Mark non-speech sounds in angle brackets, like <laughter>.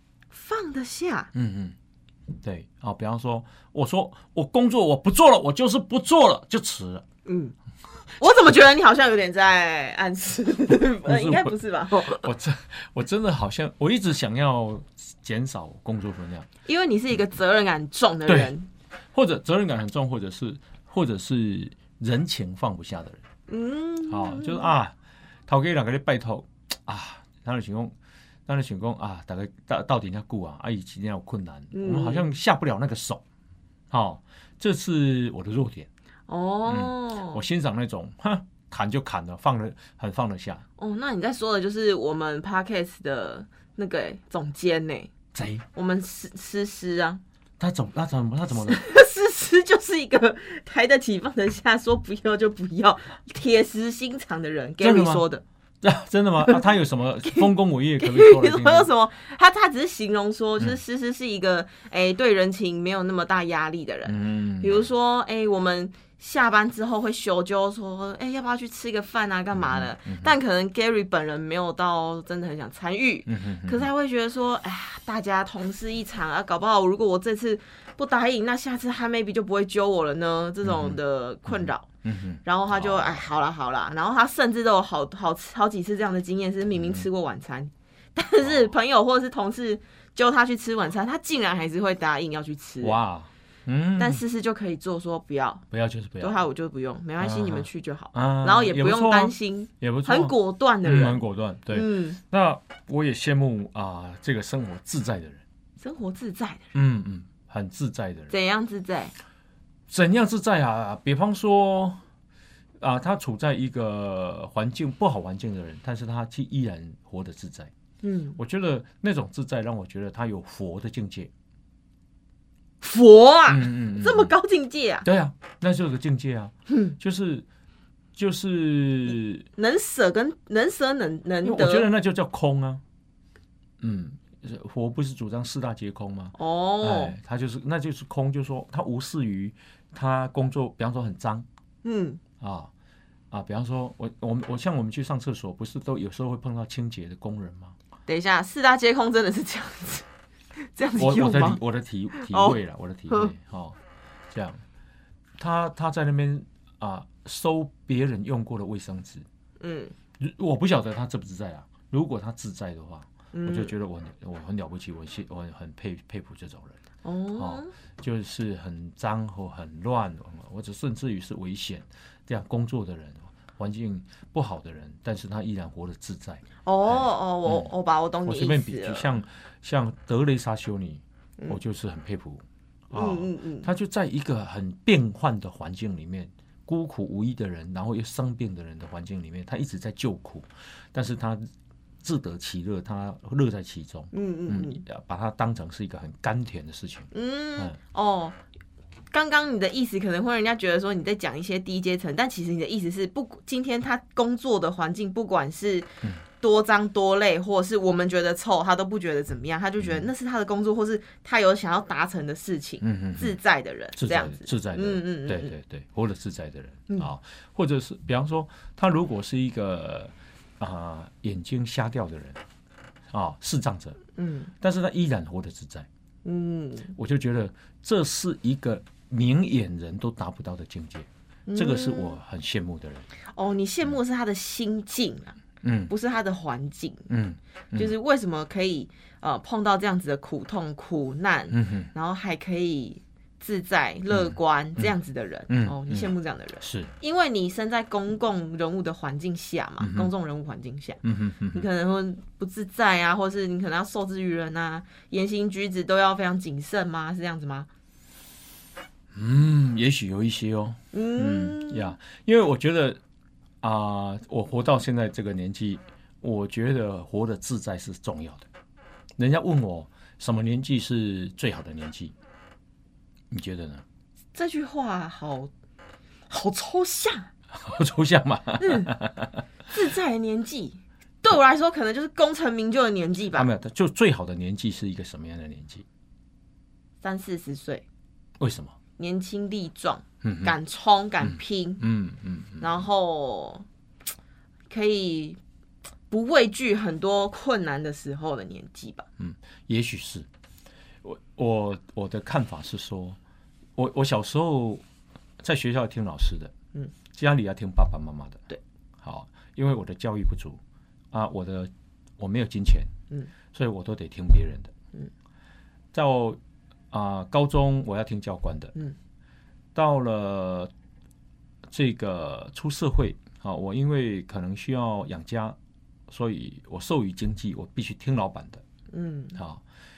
放得下，嗯嗯，对啊、比方说，我说我工作我不做了，我就是不做了，就辞了。嗯。我怎么觉得你好像有点在暗示？呃应该不是吧？我真我真的好像我一直想要减少工作分量，因为你是一个责任感重的人，或者责任感很重，或者是或者是人情放不下的人。嗯，啊、就是啊，头家人给你拜托啊，咱就想讲，咱就想讲啊，大概到到底要顾啊，啊，伊今天有困难，我们好像下不了那个手，好、这是我的弱点。哦，嗯我欣赏那种，哼，砍就砍了，放了很放得下，哦，那你在说的就是我们 podcast 的那个欸总监呢、贼。我们思思思啊， <laughs> 他怎么？他怎么？他怎么了？思思就是一个抬得起放得下，说不要就不要，铁石心肠的人。真的 Gary 吗说的，啊 <laughs> 真的吗？啊他有什么丰功伟业可不可以说你来说听有听？什么？ <laughs> 他他只是形容说，就是思思是一个哎、对人情没有那么大压力的人。嗯比如说，哎、我们下班之后会修就说，哎、要不要去吃个饭啊，干嘛的？嗯但可能 Gary 本人没有到真的很想参与，嗯哼哼可是他会觉得说，哎呀，大家同事一场啊，搞不好如果我这次不答应，那下次他 maybe 就不会揪我了呢，这种的困扰。嗯哼，然后他就哦哎，好啦好啦，然后他甚至都有好好好几次这样的经验，是明明吃过晚嗯餐，但是朋友或者是同事揪他去吃晚餐，他竟然还是会答应要去吃。哇，嗯，但思思就可以做说不要，不要就是不都要还我就不用，没关系，嗯你们去就好，啊然后也不用错啊担，心，也不错啊，很果断的嗯很人，果断，对，嗯，那我也羡慕啊、这个生活自在的人，生活自在的人，嗯嗯，很自在的人。怎样自在？怎样自在啊？比方说啊、他处在一个环境不好环境的人，但是他却依然活得自在。嗯，我觉得那种自在让我觉得他有佛的境界。佛啊，嗯嗯嗯，这么高境界啊，对啊，那就是个境界啊，嗯就是就是，能舍跟能舍能能因为得，我觉得那就叫空啊，嗯，佛不是主张四大皆空吗？哦，哎，他就是那就是空，就是说他无视于他工作，比方说很脏嗯啊啊，比方说我我们我像我们去上厕所，不是都有时候会碰到清洁的工人 <laughs> 吗？等一下，四大皆空真的是这样子， <laughs> 这样子我我用的吗体？我的体体哦会了，我的体会哦，这样，他他在那边啊收别人用过的卫生纸，嗯，如我不晓得他自不自在啊。如果他自在的话，嗯我就觉得我很我很了不起，我很我很佩佩服这种人，哦哦，就是很脏或很乱，或者甚至于是危险这样工作的人，环境不好的人，但是他依然活得自在。哦哦，嗯我我把我懂我你随便意比思啊就了，像像德雷莎修女，我就是很佩服啊。嗯嗯嗯，他就在一个很变幻的环境里面，孤苦无依的人，然后又生病的人的环境里面，他一直在救苦，但是他自得其乐，他乐在其中，嗯嗯嗯。嗯，把它当成是一个很甘甜的事情。嗯嗯哦，刚刚你的意思可能会让人家觉得说你在讲一些低阶层，但其实你的意思是不，今天他工作的环境不管是嗯多脏多累，或是我们觉得臭，他都不觉得怎么样，他就觉得那是他的工作，或是他有想要达成的事情，嗯嗯，自在的人自这在样的子，自在的嗯人，嗯嗯对嗯对对，活得自在的人啊、或者是比方说，他如果是一个啊、眼睛瞎掉的人啊、视障者，嗯但是他依然活得自在，嗯，我就觉得这是一个明眼人都达不到的境界，这个是我很羡慕的人。哦，你羡慕的是他的心境啊，嗯不是他的环境，嗯就是为什么可以呃碰到这样子的苦痛苦难，嗯哼，然后还可以自在、乐观这样子的人，嗯哦，嗯你羡慕这样的人，是，因为你身在公共人物的环境下嘛，公众人物环境下，嗯哼嗯哼，你可能会不自在啊，或是你可能要受制于人啊，言行举止都要非常谨慎吗？是这样子吗？嗯，也许有一些哦，嗯，嗯呀，因为我觉得啊、我活到现在这个年纪，我觉得活得自在是重要的。人家问我什么年纪是最好的年纪，你觉得呢？ <laughs> 这句话好好抽象，嗯好抽象嘛， <laughs> 自在的年纪。对我来说，可能就是功成名就的年纪啊，吧没，有，就最好的年纪是一个什么样的年纪？三四十岁，为什么？年轻力壮，嗯哼敢冲敢拼，嗯嗯嗯然后可以不畏惧很多困难的时候的年纪吧。也许是。我我我的看法是说，我我小时候在学校听老师的，嗯，家里要听爸爸妈妈的，对，好，因为我的教育不足啊，我的我没有金钱，嗯，所以我都得听别人的，嗯，到啊、高中我要听教官的，嗯，到了这个出社会啊，我因为可能需要养家，所以我受于经济，我必须听老板的。嗯啊，